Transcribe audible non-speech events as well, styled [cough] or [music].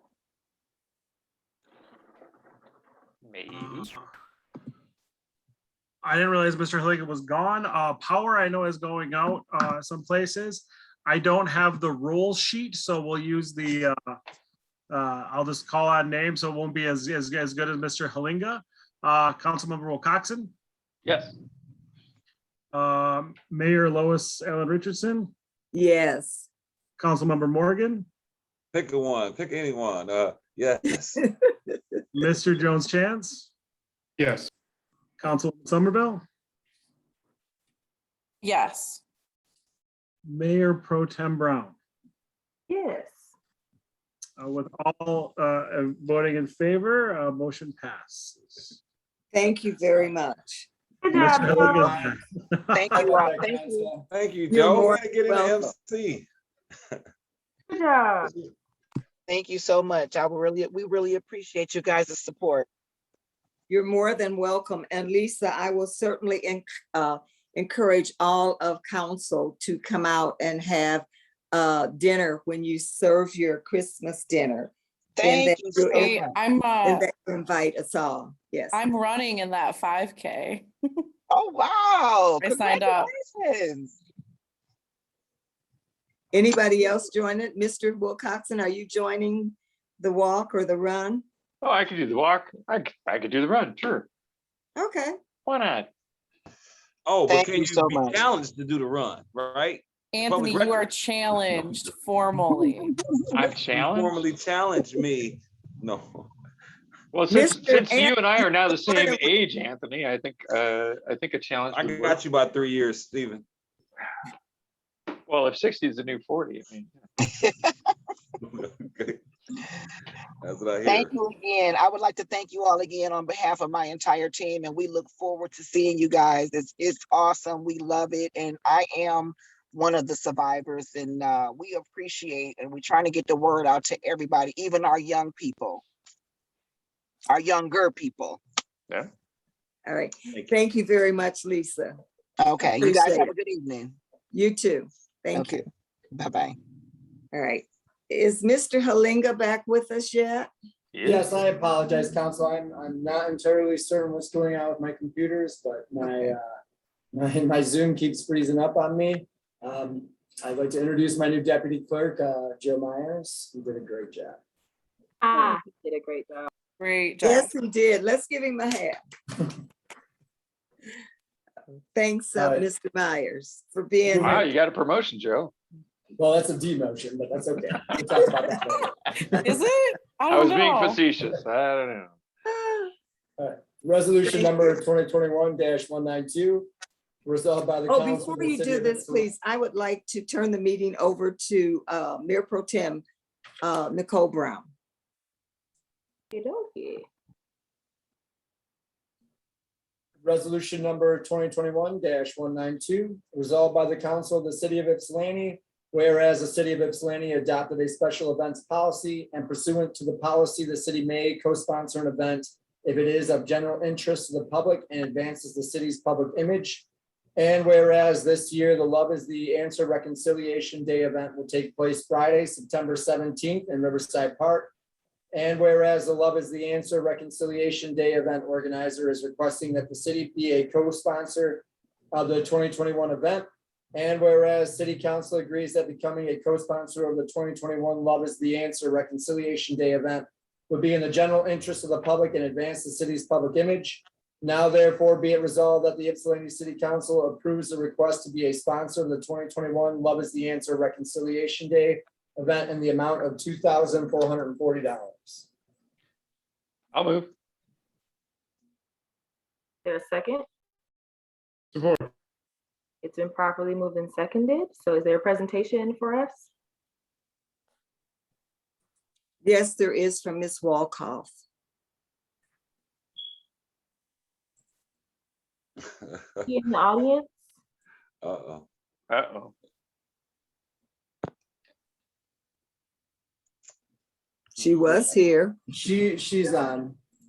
Me. Mm-hmm. I didn't realize Mr. Haliga was gone. Uh, power I know is going out, uh, some places. I don't have the roll sheet, so we'll use the, uh, uh, I'll just call on names, so it won't be as, as, as good as Mr. Halinga. Uh, Councilmember Will Coxon, Yes. um, Mayor Lois Allen Richardson, Yes. Councilmember Morgan, Pick a one, pick [laughs] anyone. Uh, yes, Mr. Jones Chance, Yes. Councilman Somerville, Yes. Mayor Pro Tem Brown. Yes. Uh, With all uh, voting in favor, uh, motion passes. Thank you very much. Good Mr. job, Paul. Haliga. Thank you, Rob. Thank you. thank you, You're Joe. more Way to Get welcome. into MC. Good job. Thank you so much. I will really, we really appreciate you guys' support. You're more than welcome. And Lisa, I will certainly en- uh, encourage all of council to come out and have uh, dinner when you serve your Christmas dinner. Thank that you you so in- much. Hey, I'm, uh, And that you invite us all. Yes. I'm running in that five K. Oh, wow. I signed up. Congratulations. Anybody else join it? Mr. Wilcoxen, are you joining the walk or the run? Oh, I could do the walk. I, c- I could do the run, sure. Okay. Why not? Oh, but Thank can you you so be much. challenged to do the run, right? Anthony, record? you are challenged [laughs] formally. I'm You challenged. Formally challenge me. No, Well, since, Mr. since you and I are now the Anthony- same age, Anthony, I think, uh, I think a challenge. I would got you by three years, Stephen. work. Well, if sixty is the new forty, I mean, [laughs] Okay. That's what I hear. Thank you again. I would like to thank you all again on behalf of my entire team and we look forward to seeing you guys. It's, it's awesome. We love it. And I am one of the survivors and, uh, we appreciate and we're trying to get the word out to everybody, even our young people. Our younger people. All right. Thank you. Thank you very much, Lisa. Okay, you guys Appreciate have a good evening. You too. Thank you. Okay. Bye-bye. All right. Is Mr. Halinga back with us yet? yeah, Yes, I apologize, council. I'm, I'm not entirely certain what's going on with my computers, but my, uh, my, my Zoom keeps freezing up on me. Um, I'd like to introduce my new deputy clerk, uh, Joe Myers. He did a great job. Ah, Great job. Yes, he did. Let's give him a hand. Thanks, uh, All right. Mr. Myers, for being. wow, here. you got a promotion, Joe. Well, that's a demotion, but that's okay. We'll talk about that later. [laughs] Is it? I I don't was being know. facetious. I don't know. Ah, [laughs] Resolution number twenty twenty-one one nine two, resolved by the council. Oh, of before the you City do of this, Liverpool- please, I would like to turn the meeting over to uh, Mayor Pro Tem uh, Nicole Brown. you don't get. Resolution number twenty twenty-one one nine two, resolved by the council of the city of Ypsilanti. Whereas the city of Ypsilanti adopted a special events policy and pursuant to the policy, the city may co-sponsor an event if it is of general interest to the public and advances the city's public image. And whereas this year, the Love is the Answer Reconciliation Day event will take place Friday, September seventeenth in Riverside Park. And whereas the Love is the Answer Reconciliation Day event organizer is requesting that the city be a co-sponsor of the twenty twenty-one event. And whereas city council agrees that becoming a co-sponsor of the twenty twenty-one Love is the Answer Reconciliation Day event would be in the general interest of the public and advance the city's public image. Now therefore be it resolved that the Ypsilanti City Council approves the request to be a sponsor of the twenty twenty-one Love is the Answer Reconciliation Day event in the amount of two thousand four hundred and forty dollars. I'll move. There a second? Support. It's been properly moved and seconded. So is there a presentation for us? Yes, there is from Ms. Walkoff. Here in the audience? [laughs] Uh-oh. Uh-oh. She was here. She, she's on.